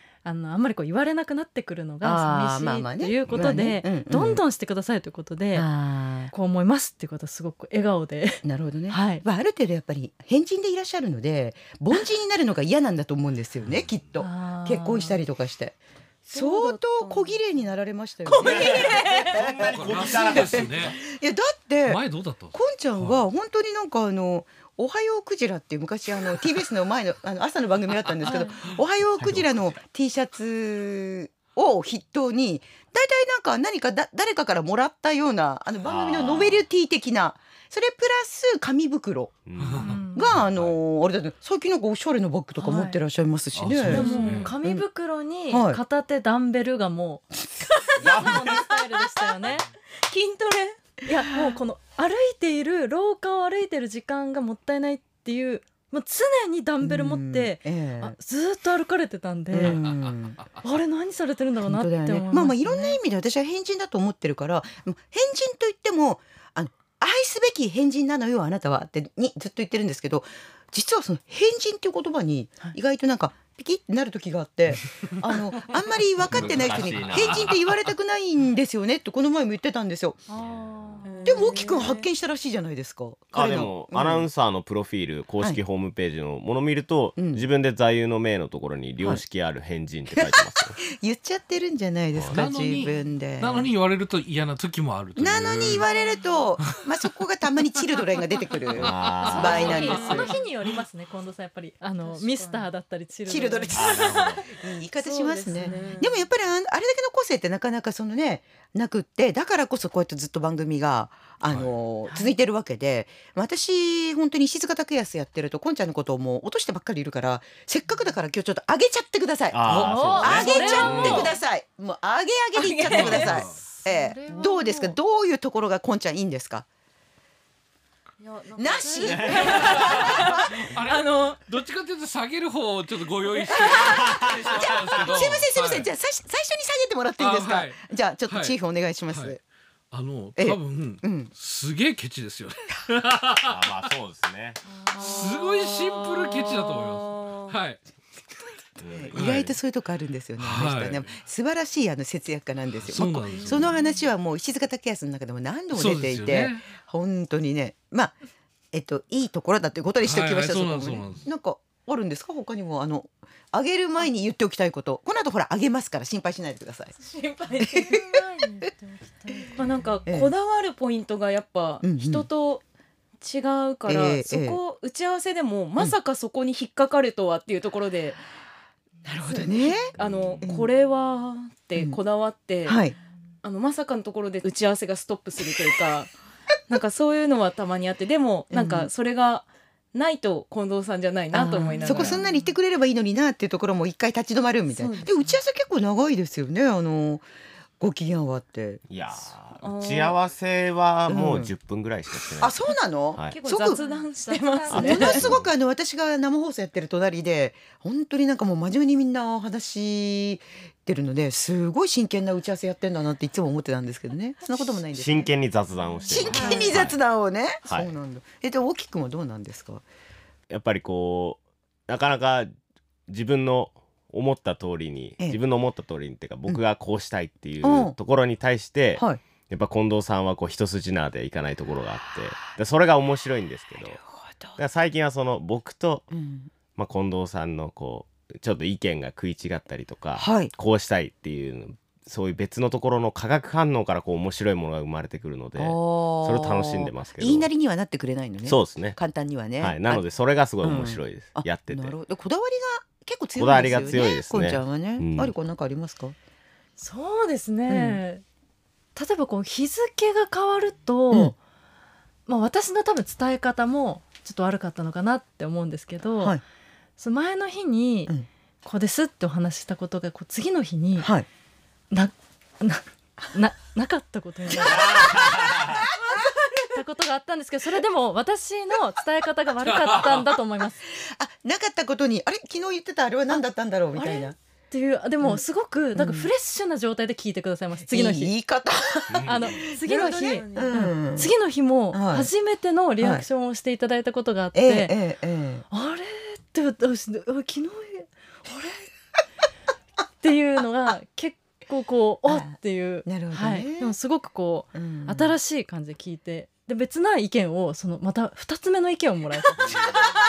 あのあんまりこう言われなくなってくるのあーが寂しいまあまあねというこまあとで、ねうんうんどんどんしてくださいということで、あこう思いますっていうことはすごく笑顔で、あなるほどね。はいまあある程度やっぱり変人でいらっしゃるので凡人になるのが嫌なんだと思うんですよねきっと。 結婚したりりとかして相そうだった当小綺麗になられましたよね。そんなにこらぎたらしいですね。いやだって前どうだったんですこんちゃんは本当になんかあの「おはようクジラ」っていう昔あの TBS の前のあの朝の番組だったんですけど「おはようクジラ」の T シャツを筆頭に大体なんか何かだ誰かからもらったようなあの番組のノベルティ的なそれプラス紙袋うんがあのあれだって最近なんかおしゃれなバッグとか持ってらっしゃいますしね。はいあそうでですねも紙袋にはい片手ダンベルがもう、いつものスタイルでしたよね。筋トレいやもうこの歩いている廊下を歩いている時間がもったいないっていうもう常にダンベル持って、うん、ええあずーっと歩かれてたんで、うんあれ何されてるんだろうな本って当だ思いよまねす、ね。まあまあいろんな意味で私は変人だと思ってるから変人といってもあの愛すべき変人なのよあなたはってにずっと言ってるんですけど実はその変人っていう言葉にはい意外となんかピキってなる時があってあのあんまり分かってない人に難しいな変人って言われたくないんですよねってこの前も言ってたんですよでも大木くん発見したらしいじゃないですかあ彼でのも、アナウンンサーのプロフィール公はい式ホームページのもの見ると、うん自分で座右の銘のところに「良識ある変人」って書いてますよ、言っちゃってるんじゃないですかなの自に分でなのに言われると嫌な時もあるというなのに言われるとまあそこがたまにチルドレンが出てくる 場合あなんであのす日によりますね近藤さんやっぱりあの確かにミスターだったりチルチルドレンーなるほいどい言い方しますねそうですねでもやっぱりああれだけの個性ってなかなかそのねなくってだからこそこうやってずっと番組があの、続いてるわけで、私本当に石塚拓也やってるとこんちゃんのことをもう落としてばっかりいるからせっかくだから今日ちょっと上げちゃってくださいあー上そうねげちゃってくださいもう上げ上げでいっちゃってください上げ、ええ、どうですかどういうところがこんちゃんいいんですかなしあれどっちかというと下げる方をちょっとご用意してすいませんすいません、じゃゃあ最初最初に下げてもらっていいですか、あはいじゃあちょっとチーフお願いします、はいあのええ多分、うんすげえケチですよねあまあそうですね、すごいシンプルケチだと思いますはい意外とそういうとこあるんですよね、はいあの人ね素晴らしいあの節約家なんですよそうなんですよその話はもう石塚武康の中でも何度も出ていそうて、ですよね本当にねまあえっといいところだということにしておきました、はいはいそこもねそうなんですそうなんでなんかあるんですか他にもあの上げる前に言っておきたいことこの後ほら上げますから心配しないでください心配まあなんかええこだわるポイントがやっぱうんうん人と違うから、ええそこ打ち合わせでもまさかそこに引っかかるとはっていうところで、なるほどねあのうんこれはってこだわって、はいあのまさかのところで打ち合わせがストップするというか なんかそういうのはたまにあってでもなんかそれがないと近藤さんじゃないなと思いながらそこそんなに言ってくれればいいのになっていうところも一回立ち止まるみたいなで,、打ち合わせ結構長いですよねあのご機嫌はっていやー打ち合わせはもううん10分ぐらいしかしてない、あそうなの、はい結構雑談してますもね。のすごくあの私が生放送やってる隣で本当になんかもう真面目にみんなお話ししてるのですごい真剣な打ち合わせやってんだなっていつも思ってたんですけどねそんなこともないんですね真剣に雑談をして真る剣に雑談をね、はいそうなんだえで大きくんはどうなんですかやっぱりこうなかなか自分の思った通りに、ええ自分の思った通りにっていうか僕がこうしたいっていうおうところに対して、はいやっぱ近藤さんはこう一筋縄でいかないところがあってでそれが面白いんですけどだから最近はその僕と、うんまあ、近藤さんのこうちょっと意見が食い違ったりとか、はいこうしたいっていうそういう別のところの化学反応からこう面白いものが生まれてくるのでそそれを楽しんでますけど言いなりにはなってくれないのねそうですね簡単にはねはい、なのででそれがすごい面白いです、あやっててなるほどこだわりが結構強いんですよねこだわりが強いですねこんちゃんはね、うんありこなんかありますかそうですね、例えばこう日付が変わると、うんまあ、私の多分伝え方もちょっと悪かったのかなって思うんですけど、はいその前の日に、うんこうですってお話ししたことがこう次の日にはいななななかったこ とになるったことがあったんですけどそれでも私の伝え方が悪かったんだと思います。あなかったことにあれ昨日言ってたあれは何だったんだろうみたいなっていうでもすごくなんうかんフレッシュな状態で聞いてくださいます次のいい日。言い方あの次の日、うん次の日もはい初めてのリアクションをしていただいたことがあって、えええええあれって私あ昨日あれっていうのが結構こうあおっていうなるほどねはい、でもすごくこえ、う、新新しい感じで聞いてで別な意見をそのまた二つ目の意見をもらえた 昨日